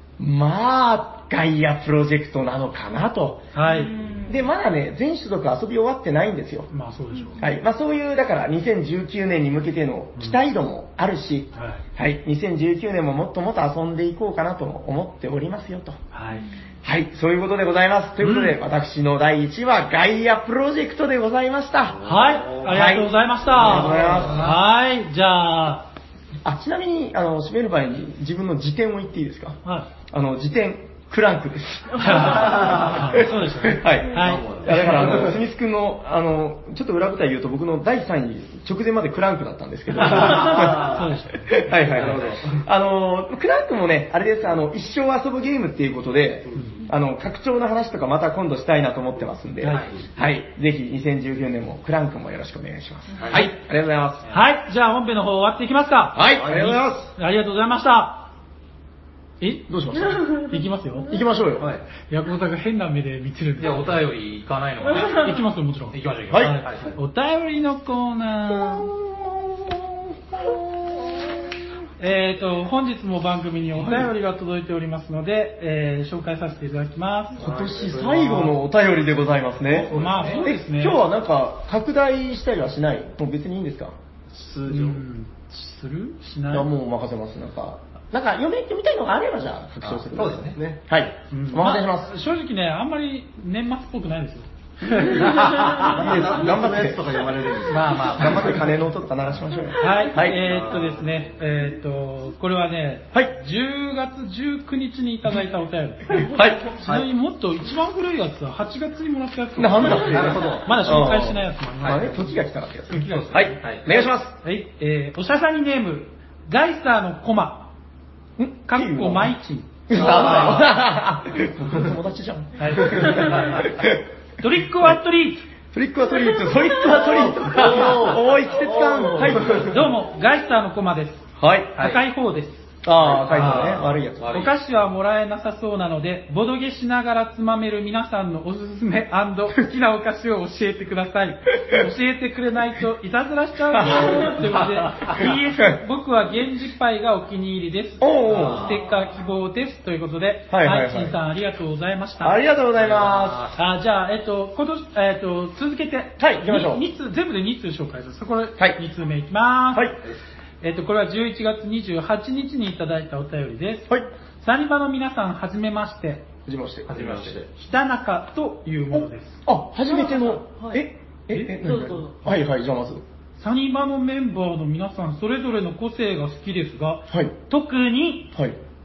んまあ、ガイアプロジェクトなのかなと。はい。んで、まだね、全種族遊び終わってないんですよ。まあ、そうでしょう。はい。まあそういう、だから2019年に向けての期待度もあるし、はい。はい。2019年ももっともっと遊んでいこうかなと思っておりますよと。はい。はい。そういうことでございます。ということで、うん私の第1話、ガイアプロジェクトでございました。はい。ありがとうございました。はいありがとうございます。はい。じゃあ、あ、ちなみに、あの、締める前に自分の辞典を言っていいですかはあの、辞典、クランクです。い。そうでしたね。 はい。はいいやだから、あの、スミス君の、あの、ちょっと裏舞台言うと、僕の第3位、直前までクランクだったんです けど。そうでしはいはい。なるほど。あの、クランクもね、あれです、あの、一生遊ぶゲームっていうことで、あの、拡張の話とかまた今度したいなと思ってますんで、ははいい。ぜひ2019年もクランクもよろしくお願いします。はい。ありがとうございます。はい。じゃあ、本編の方終わっていきますか。はい、ありがとうございます。ありがとうございました。えどうしまし たいきますよ。行きましょうよ。はい。ヤクモさんが変な目で見てるんで。じゃあお便り行かないのか な行きますよ、もちろん。行きましょう行きましょうはい。お便りのコーナー。えっ、と、本日も番組にお便りが届いておりますので、えー紹介させていただきます。今年最後のお便りでございますね。まあそうですねえ今日はなんか、拡大したりはしないもう別にいいんですか通常。するしいないや、もう任せます。なんか、なんか、読めってみたいのがあればじゃあ、拡張してください。あそうですね。はい。うおん任せします。あ正直ね、あんまり年末っぽくないですよ。いいです頑張って。とか読まれるんですまあまあ、頑張って鐘の音とか鳴らしましょうよ。はい、はい。えーっとですね、えーっと、これはね、はい10月19日にいただいたお便り。 はいちなみにもっと一番古いやつは8月にもらったやつ。なんだなるほど。まだ紹介しないやつもありまあます。ね、時が来たわけですね。時が来たはいはい。お願いします。はい、えー、おしゃさにネーム、ガイスターのコマ、かっこマイチン。あ僕の友達じゃん。はい トリックオアトリートトリックはトリート、トリックはトリート。おーい、季節感。はい。どうも、ガイスターのコマです。はい。赤い方です。ああ、書いてね。悪いやつ。悪いお菓子はもらえなさそうなので、ボドゲしながらつまめる皆さんのおすすめ好きなお菓子を教えてください。教えてくれないといたずらしちゃ うよということで、PS、僕は源氏パイがお気に入りです。ステおうおうッカー希望です。ということで、はいはいはいマイチンさんありがとうございました。ありがとうございまあじゃあ、えっと、今年、えっと、続けて、はい行きましょうに二通、全部で2通紹介する。そこで、はい2通目いきます。はいえっと、これは11月28日にいただいたお便りです。す。はい。サニバの皆さん、はじめまして、はじめまして。はじめまして。ひたなかというものです。あ、初めての。はいええ、え、どうぞどうぞ何はいはい、じゃあまず。サニバのメンバーの皆さん、それぞれの個性が好きですが、はい。特に、はい。